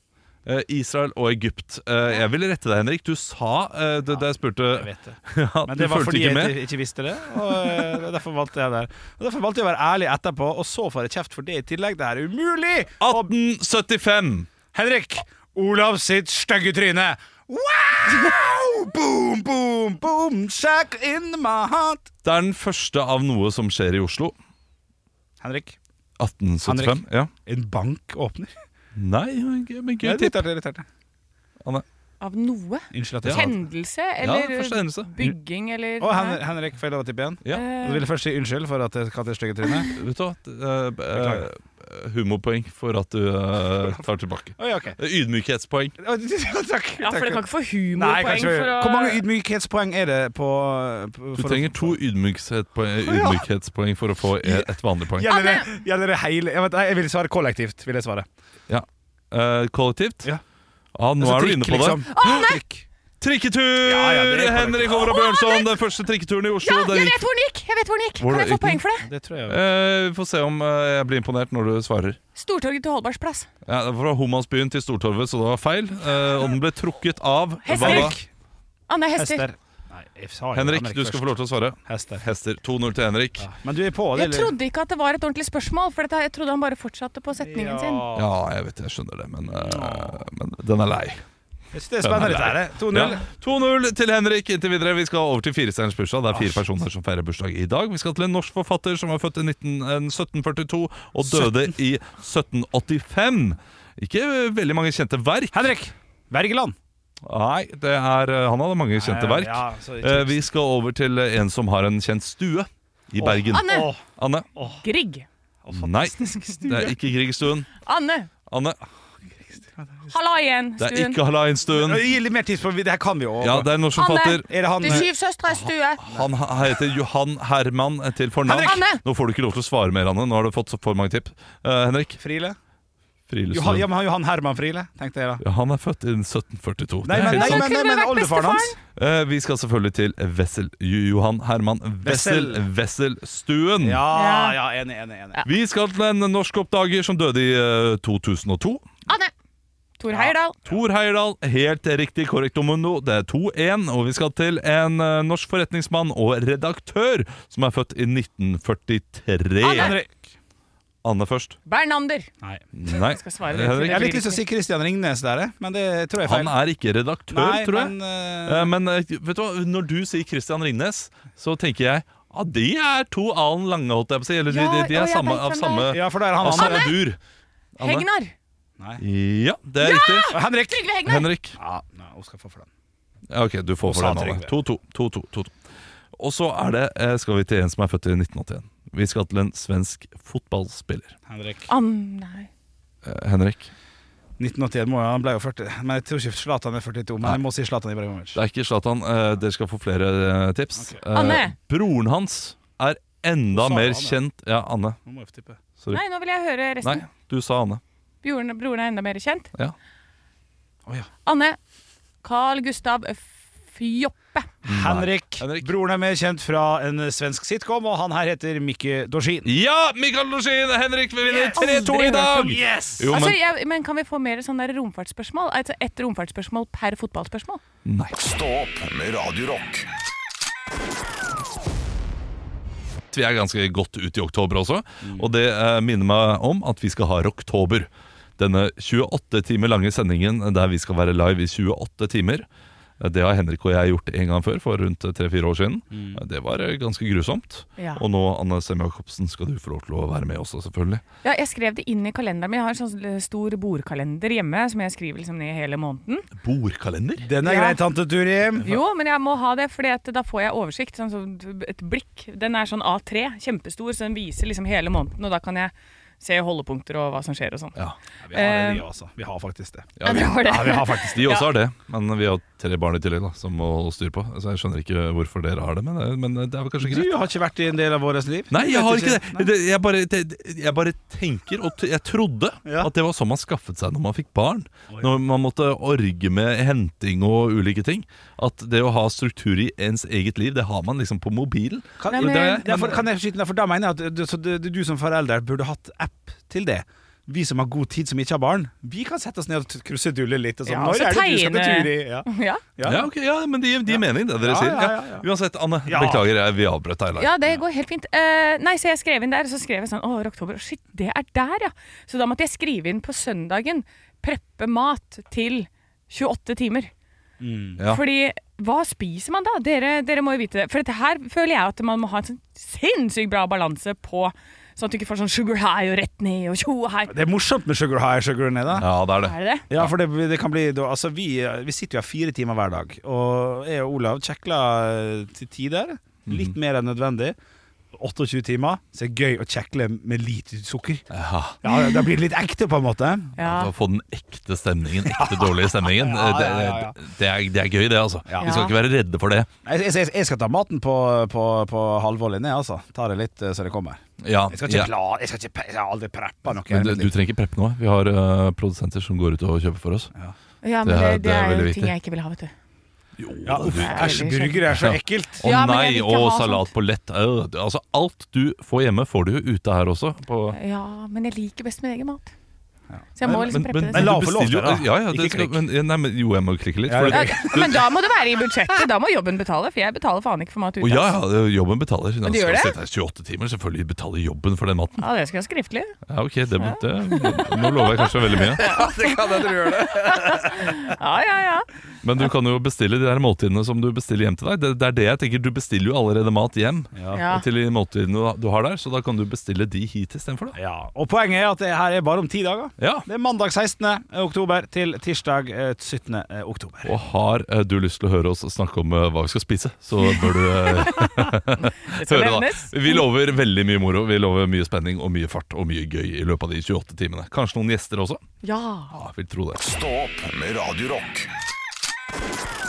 Eh, Israel og Egypt. Eh, Jeg vil rette deg, Henrik. Du sa eh, det da Jeg jeg spurte vet det. ja, Men Du det var fulgte fordi ikke jeg med. ikke, ikke visste det, og eh, det er derfor valgte jeg det. Og derfor valgte jeg å være ærlig etterpå, og så får jeg kjeft for det i tillegg. Det er umulig! Og 1875! Henrik, Olav sitt stygge tryne. Wow! Boom, boom, boom, shack in my heart. Det er den første av noe som skjer i Oslo. Henrik, 1875. Ja. en bank åpner. Nei, men gøy Det men er gøy tipp. irritert, irritert. Anne. Av noe? Unnskyld at jeg sa det. Hendelse Ja, eller eh, første hendelse. bygging eller Å, Hen Henrik får jeg lov å tippe igjen? Mm. Ja. Eh. Du ville først si unnskyld for at jeg kalte det stygge trynet? Vet du hva? Eh, eh, humorpoeng for at du eh, tar tilbake. Oi, ok. Ydmykhetspoeng. Å, takk. Ja, for takk. det kan ikke få Nei, humorpoeng kanskje- for å Hvor mange ydmykhetspoeng er det på, på Du for å- trenger to ydmykhetspoeng, ydmykhetspoeng for å få e- et vanlig poeng. Gjelder det, gjelder det hele jeg, vet, jeg vil svare kollektivt, vil jeg svare. Eh, kollektivt? Ja. Ah, nå Altså, er du trykk, inne på det. liksom. Ah! Trykk. Trikketur! Ja, ja, det er korrekt. Henrik Over og Bjørnson, den første trikketuren i Ja, Oslo. den jeg gikk- vet hvor den gikk! Jeg vet hvor den gikk. Hvordan Kan jeg få gikk den? poeng for det? Det tror jeg Eh, vi får se om eh, jeg blir imponert når du svarer. Stortorget til Holbergs plass. Ja, det var fra Homansbyen til Stortorvet, så det var feil. Eh, og den ble trukket av Hester. hva da? Anne Hester. Hester. Nei, jeg sa jo Henrik, du skal først. få lov til å svare. Hester. Hester. 2-0 til Henrik. Ja. Men du er på, det Jeg trodde ikke at det var et ordentlig spørsmål, for dette, jeg trodde han bare fortsatte på setningen sin. Ja, altså. jeg vet jeg skjønner det, men, eh, men den er lei. Jeg synes det er spennende, dette her. det. 2-0. Ja. 2-0 til Henrik inntil videre. Vi skal over til firestjerners bursdag. Det er fire personer som feirer bursdag i dag. Vi skal til en norsk forfatter som var født i 19, eh, 1742 og døde i 1785. Ikke eh, veldig mange kjente verk. Henrik! Wergeland. Nei, det er, eh, han hadde mange kjente verk. Ja, så ikke- Eh, Vi skal over til eh, en som har en kjent stue i Bergen. Anne! Åh, Anne. Grieg. Nei, det er ikke Griegstuen. Anne! Anne, Halla igjen, det er stuen. ikke Halainstuen. Gi litt mer tips på Det her kan vi jo. Ja, det er en norsk Anne. forfatter. Er det han eh, De syv søstre er stue. Han he- heter Johan Herman til fornavn. Henrik! Anne! Nå får du ikke lov til å svare mer, Anne. Nå har du fått så for mange tipp. Eh, Henrik? Friele? Johan, ja, Friluftsløv. men han- Johan Herman Friele, tenkte jeg da. Ja, han er født i 1742. Nei, men, Det er nei, helt sant. men, men, men Sånn Kunne det vært oldefaren hans. Eh, vi skal selvfølgelig til Wessel. Jo- Johan Herman Wessel. Wesselstuen. Ja, ja, enig, enig. enig. Vi skal til en norsk oppdager som døde i eh, 2002. Anne! Tor Heyerdahl. Tor Heyerdahl, helt riktig korrekt Omundo. Det er 2-1, og vi skal til en eh, norsk forretningsmann og redaktør som er født i 1943. Anne, Henrik. først. Bernander. Nei. Nei, skal svare det. Henrik. Jeg har litt lyst til å si Christian Ringnes der, jeg, men det tror jeg er feil. Han er ikke redaktør, Nei, tror jeg. men, Men, eh, men eh, vet du hva, når du sier Christian Ringnes, så tenker jeg ja, de er to alen lange, holdt jeg på å si. Eller de, Ja, de, og de er jeg samme, vet av hvem samme, eh, Ja, for da er han av andre. samme dur. Anne? Hegnar. Ja, det er riktig. Henrik! Trygve Hegnar. Henrik. Ja, nei, hun skal få for den. Ja, Ok, du får for sa den. Anne. Trygve. 2-2. 2-2, 2-2. Og så er det, eh, skal vi til en som er født i 1981. Vi skal til en svensk fotballspiller. Henrik. Ann- Nei. Eh, Henrik. 1981 må jo, han ble jo 40 Men jeg tror ikke Zlatan er 42, men jeg må si Zlatan Ibrahimovic. Det er ikke Zlatan. Eh, dere skal få flere eh, tips. Eh, Anne. broren hans er enda Hun sa mer Anne. kjent Ja, Anne. Nå må jeg få tippe. Sorry. Nei, nå vil jeg høre Nei, resten. du sa Anne. Broren, broren er enda mer kjent. Ja. Anne. Carl Gustav Fjoppe. Henrik. Henrik. Broren er mer kjent fra en svensk sitcom, og han her heter Mikke Dorsin. Ja, Mikael Dorsin! Henrik vil vinne 3-2 i Aldri dag! Yes! Jo, Altså, men jeg, men kan vi få mer sånn der romfartsspørsmål? Altså ett romfartsspørsmål per fotballspørsmål? Nei. Stå opp med Radio Rock. Vi er ganske godt ut i oktober også, og det eh, minner meg om at vi skal ha Rocktober. Denne 28 timer lange sendingen der vi skal være live i 28 timer. Eh, Det har Henrik og jeg gjort en gang før, for rundt 3-4 år siden. Eh, Det var eh, ganske grusomt. Ja. Og nå, Anne Sem-Jacobsen, skal du få lov til å være med også, selvfølgelig. Ja, jeg skrev det inn i kalenderen min. Jeg har en sånn stor bordkalender hjemme som jeg skriver liksom ned hele måneden. Bordkalender? Den er Ja. grei, tante Turim. Jo, men jeg må ha det, for da får jeg oversikt. Sånn, som et blikk. Den er sånn A3, kjempestor, så den viser liksom hele måneden. Og da kan jeg se holdepunkter og hva som skjer og sånn. Ja. Vi har, det, vi, altså. vi har faktisk det. Ja, Ja, det var det. Ja, vi har faktisk det. De også har det, men vi har tre barn i tillegg da, som må styre på. Så jeg skjønner ikke hvorfor dere har det, men, eh, men det er vel kanskje greit. Du har ikke vært i en del av vårt liv? Nei, jeg har ikke Nei. det. det jeg, bare, det, det- jeg bare tenker og t jeg trodde Ja. at det var sånn man skaffet seg når man fikk barn. Når man måtte orge med henting og ulike ting. At det å ha struktur i ens eget liv, det har man liksom på mobilen. Kan, Nei, men- det er- derfor, kan jeg skyte inn der, for da mener jeg at du, så du, du som forelder burde hatt app til det. Vi som har god tid, som ikke har barn, vi kan sette oss ned og t- krusedulle litt. Og sånn, Ja, Når så er det du skal tegne- til Turi? Ja. Ja, Ja, ok, ja men det gir det gir mening, det dere Ja, sier. ja, ja, ja. Uansett, Anne. Ja. Beklager, jeg, vi avbrøt deg. Leif. ja det går helt fint. Eh, nei, så jeg skrev inn der, og så skrev jeg sånn Å, oktober. Shit, det er der, ja. Så da måtte jeg skrive inn på søndagen. Preppe mat til 28 timer. Ja. Fordi hva spiser man da? Dere, dere må jo vite det. For dette her føler jeg at man må ha en sånn sinnssykt bra balanse på Sånn at du ikke får sånn sugar high og rett ned og tjo hei. Det er morsomt med sugar high, sugar ned, da. Ja, det er det. Er det det? Ja, for det, det kan bli da, Altså, vi, vi sitter jo her fire timer hver dag, og jeg og Olav kjekla eh, til tider. Mhm. Litt mer enn nødvendig. 28 timer, så det er gøy å kjekle med lite sukker. Ja. Ja, Da blir det litt ekte, på en måte. Ja. For å få den ekte stemningen, ekte dårlige stemningen. Eh, Ja, ja, ja, ja. Det, det, er, det er gøy, det, altså. Vi Ja. skal ikke være redde for det. Jeg, jeg, jeg skal ta maten på, på, på halvvolley ned, altså. Ta det litt eh, så det kommer. Ja, Jeg skal ikke ja. pla- jeg, skal ikke, pe- jeg har aldri preppa noe. i Men du, hele mitt du liv. trenger ikke preppe noe. Vi har eh, produsenter som går ut og kjøper for oss. ja, men Det det, er- det er veldig jo viktig. ting jeg ikke vil ha, vet du. ja, uff, æsj, burger er så ekkelt. Å Ja, men nei, jeg vil ikke og ha salat sånt. på lett øh, det- Altså, alt du får hjemme, får du jo ute her også. På Ja, men jeg liker best min egen mat. Så jeg må Men- liksom men- preppe men det. la du oss få lov bestiller til det, da. jo- Ja, ja, Ikke det skal, klikk. men, nei, men, jo, jeg må klikke litt. Ja, for ja. det- selv. Ja, men da må det være i budsjettet. Da må jobben betale, for jeg betaler faen ikke for mat ute. Å ja, altså. ja, jobben betaler. Men Den det gjør skal det? sitte her 28 timer. Selvfølgelig betaler jobben for den maten. ja, det skal jeg ha skriftlig. Ja, ok, det, det, Nå lover jeg kanskje veldig mye. Ja, ja, ja. Men du kan jo bestille de der måltidene som du bestiller hjem til deg. Det, det er det jeg tenker, Du bestiller jo allerede mat hjem Ja. til de måltidene du har der, så da kan du bestille de hit istedenfor. da. Ja, og poenget er at det her er bare om ti dager. Ja. Det er mandag 16. oktober til tirsdag eh, 17. oktober. Og har eh, du lyst til å høre oss snakke om eh, hva vi skal spise, så bør du eh, Det skal høre da. nevnes. Vi lover veldig mye moro. Vi lover mye spenning og mye fart og mye gøy i løpet av de 28 timene. Kanskje noen gjester også? Ja. Ja, jeg vil tro det. Stå opp med Radio Rock.